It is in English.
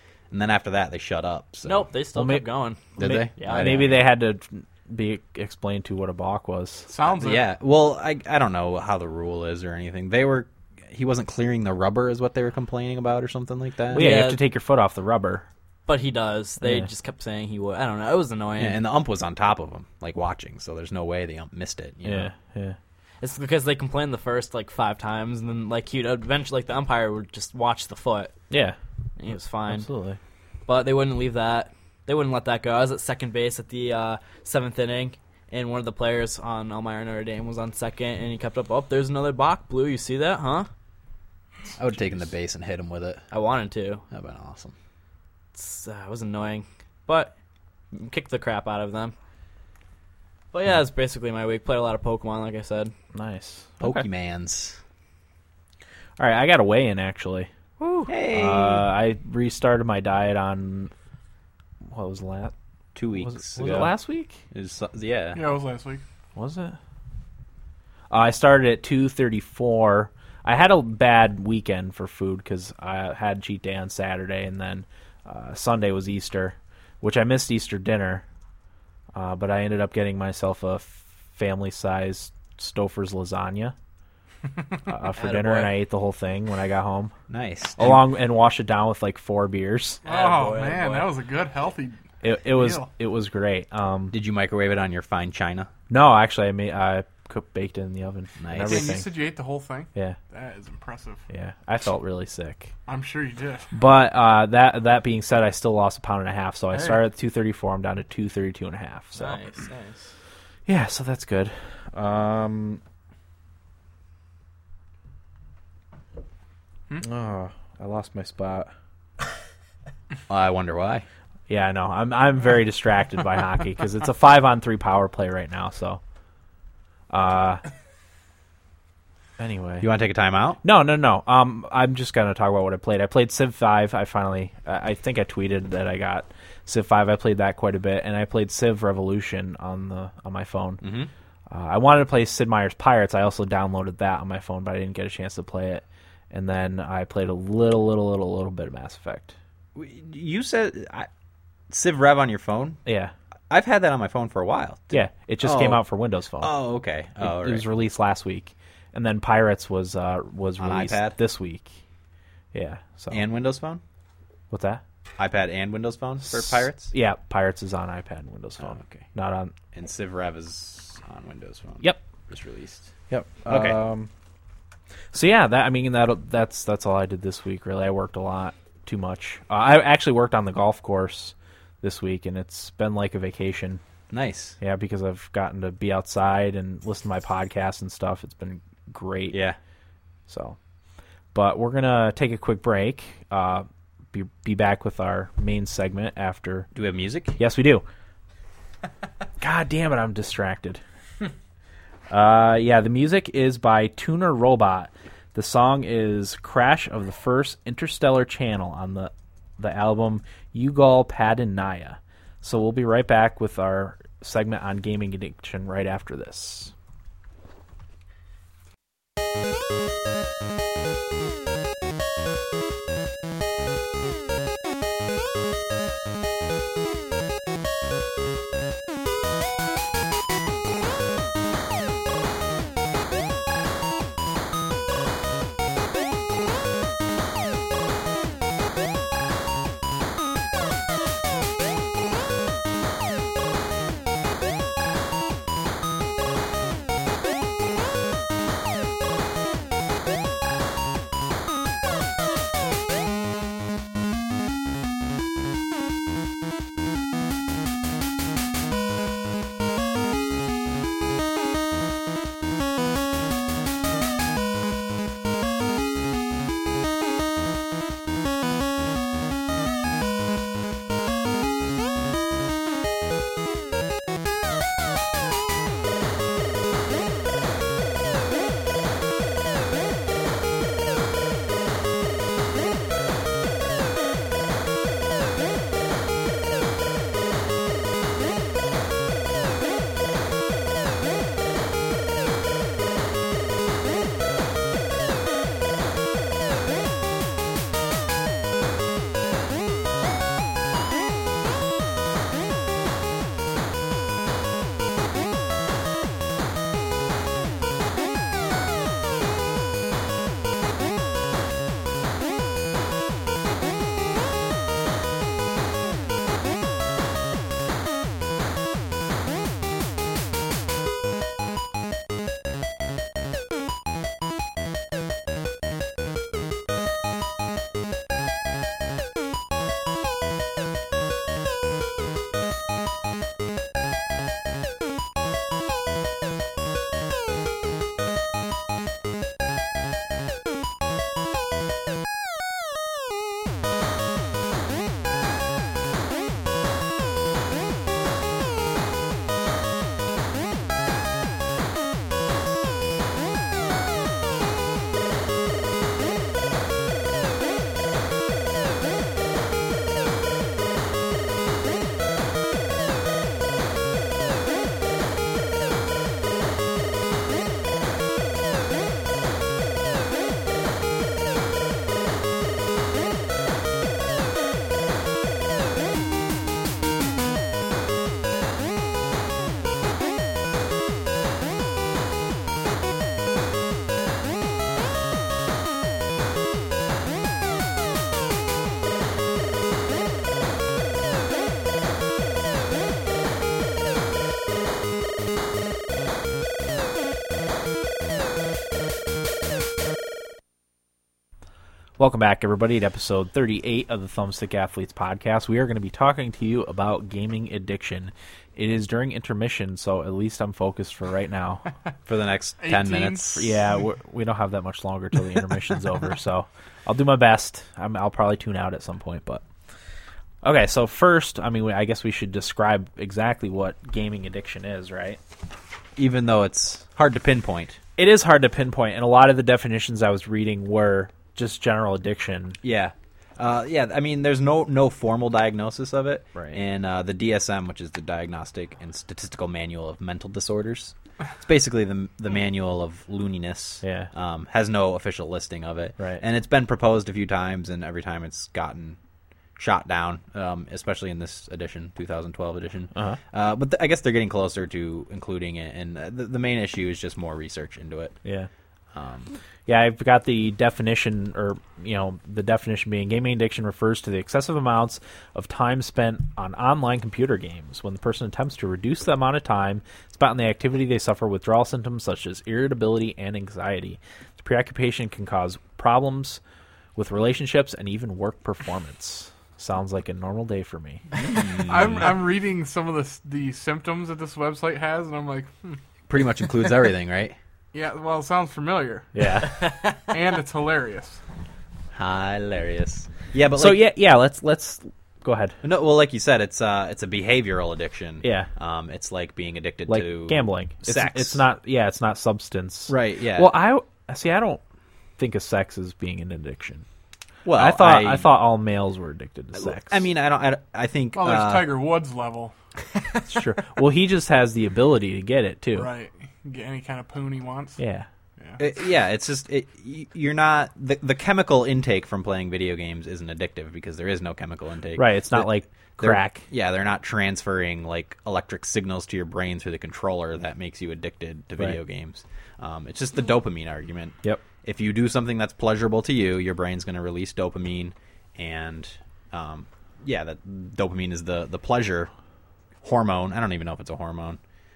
And then after that, they shut up. So. nope, they still Well, kept going. Did Ma- they? Oh, Yeah, I Maybe don't know. they had to be explained to what a balk was. Sounds it. Yeah. Well, I I don't know how the rule is or anything. They were he wasn't clearing the rubber, is what they were complaining about, or something like that. Well, yeah, you Yeah. have to take your foot off the rubber. But he does. They Yeah. just kept saying he would. I don't know. It was annoying. Yeah, and the ump was on top of him, like watching. So there's no way the ump missed it. you know? Yeah, yeah. It's because they complained the first like five times, and then like he'd eventually like the umpire would just watch the foot. Yeah, And he was fine, absolutely. but they wouldn't leave that. They wouldn't let that go. I was at second base at the uh, seventh inning, and one of the players on Elmira Notre Dame was on second, and he kept up. Oh, there's another Bach blue. You see that, huh? I would have taken the base and hit him with it. I wanted to. That'd been awesome. It's, uh, it was annoying, but kicked the crap out of them. But yeah, that's basically my week. Played a lot of Pokemon, like I said. Nice. Okay. Pokemans. All right, I got a weigh in actually. Hey. Uh, I restarted my diet on what was last Two weeks was, it, was ago. it last week? Is- yeah. Yeah, it was last week. Was it? Uh, I started at two thirty four. I had a bad weekend for food because I had cheat day on Saturday, and then uh, Sunday was Easter, which I missed Easter dinner. Uh, but I ended up getting myself a family sized Stouffer's lasagna uh, for dinner, and Attaboy. I ate the whole thing when I got home, Nice. along and washed it down with like four beers. Oh, Attaboy, man, attaboy. that was a good, healthy. It, it was Ew. it was great. Um, Did you microwave it on your fine china? no, actually, I made I cooked baked it in the oven. and Damn, Nice. you everything. said you ate the whole thing? Yeah. That is impressive. Yeah, I felt really sick. I'm sure you did. But uh, that that being said, I still lost a pound and a half. So I Hey. started at 234. I'm down to 232 and a half. So Nice, nice. yeah, so that's good. Um, oh, I lost my spot. I wonder why. Yeah, I know. I'm I'm very distracted by hockey because it's a five on three power play right now. So, uh, anyway, You want to take a timeout? No, no, no. Um, I'm just gonna talk about what I played. I played Civ Five. I finally, I I think I tweeted that I got Civ Five. I played that quite a bit, and I played Civ Revolution on the on my phone. Mm-hmm. Uh, I wanted to play Sid Meier's Pirates. I also downloaded that on my phone, but I didn't get a chance to play it. And then I played a little, little, little, little bit of Mass Effect. You said I, Civ Rev on your phone. Yeah, I've had that on my phone for a while. yeah. It just Oh. came out for Windows Phone. Oh, okay. It, Oh, it right. was released last week, and then Pirates was uh was On released iPad? this week. Yeah. So and Windows Phone, what's that? iPad and Windows Phone for Pirates, Oh, Yeah, Pirates is on iPad and Windows Phone. okay. Not on. and Civ Rev is on Windows Phone. Yep. just released. Yep. Okay. Um, so yeah, that I mean that that's that's all I did this week. Really, I worked a lot, too much. Uh, I actually worked on the golf course this week, and it's been like a vacation. Nice. Yeah, because I've gotten to be outside and listen to my podcast and stuff. It's been great. Yeah. So, but we're gonna take a quick break. Uh, be be back with our main segment after. Do we have music? Yes, we do. God damn it, I'm distracted. uh, yeah, the music is by Tuner Robot. The song is Crash of the First Interstellar Channel on the, the album Yugal Padanaya. So we'll be right back with our segment on gaming addiction right after this. Welcome back, everybody, to episode 38 of the Thumbstick Athletes podcast. We are going to be talking to you about gaming addiction. It is during intermission, so at least I'm focused for right now. for the next 10 18? minutes. yeah, we're, we don't have that much longer till the intermission's over, so I'll do my best. I'm, I'll probably tune out at some point, but okay. So first, I mean, we- I guess we should describe exactly what gaming addiction is, right? Even though it's hard to pinpoint. It is hard to pinpoint, and a lot of the definitions I was reading were just general addiction. Yeah. Uh, yeah, I mean, there's no no formal diagnosis of it Right. in uh, the DSM, which is the Diagnostic and Statistical Manual of Mental Disorders. It's basically the the manual of looniness. Yeah. um, has no official listing of it. Right. and it's been proposed a few times, and every time it's gotten shot down. Um, especially in this edition, 2012 edition. Uh-huh. Uh, but th- I guess they're getting closer to including it, and uh, the, the main issue is just more research into it. Yeah. Um, Yeah, I've got the definition, or you know, the definition being gaming addiction refers to the excessive amounts of time spent on online computer games. When the person attempts to reduce the amount of time spent on the activity, they suffer withdrawal symptoms such as irritability and anxiety. The preoccupation can cause problems with relationships and even work performance. Sounds like a normal day for me. I'm, I'm reading some of the s- the symptoms that this website has, and I'm like, hmm, pretty much includes everything, right? yeah, well, it sounds familiar, Yeah. and it's hilarious. Hilarious. Yeah, but so like- yeah, yeah. Let's let's go ahead. No, well, like you said, it's uh, it's a behavioral addiction. Yeah. Um, it's like being addicted Like to gambling, It's- sex. It's, not. Yeah, it's not substance. right. Yeah. Well, I see. I don't think of sex as being an addiction. well, I thought I, thought all males were addicted to sex. I mean, I don't. I, don't- I think. Well, there's uh, Tiger Woods level, that's true. Well, he just has the ability to get it too. right? Get any kind of poon he wants. Yeah. it- Uh, yeah, it's just it, y- you're not the the chemical intake from playing video games isn't addictive because there is no chemical intake. Right. It's not The- like they're- crack. yeah, they're not transferring like electric signals to your brain through the controller that makes you addicted to video Right. games. Um, it's just the dopamine argument. Yep. If you do something that's pleasurable to you, your brain's going to release dopamine, and um, yeah, that dopamine is the the pleasure hormone. I don't even know if it's a hormone,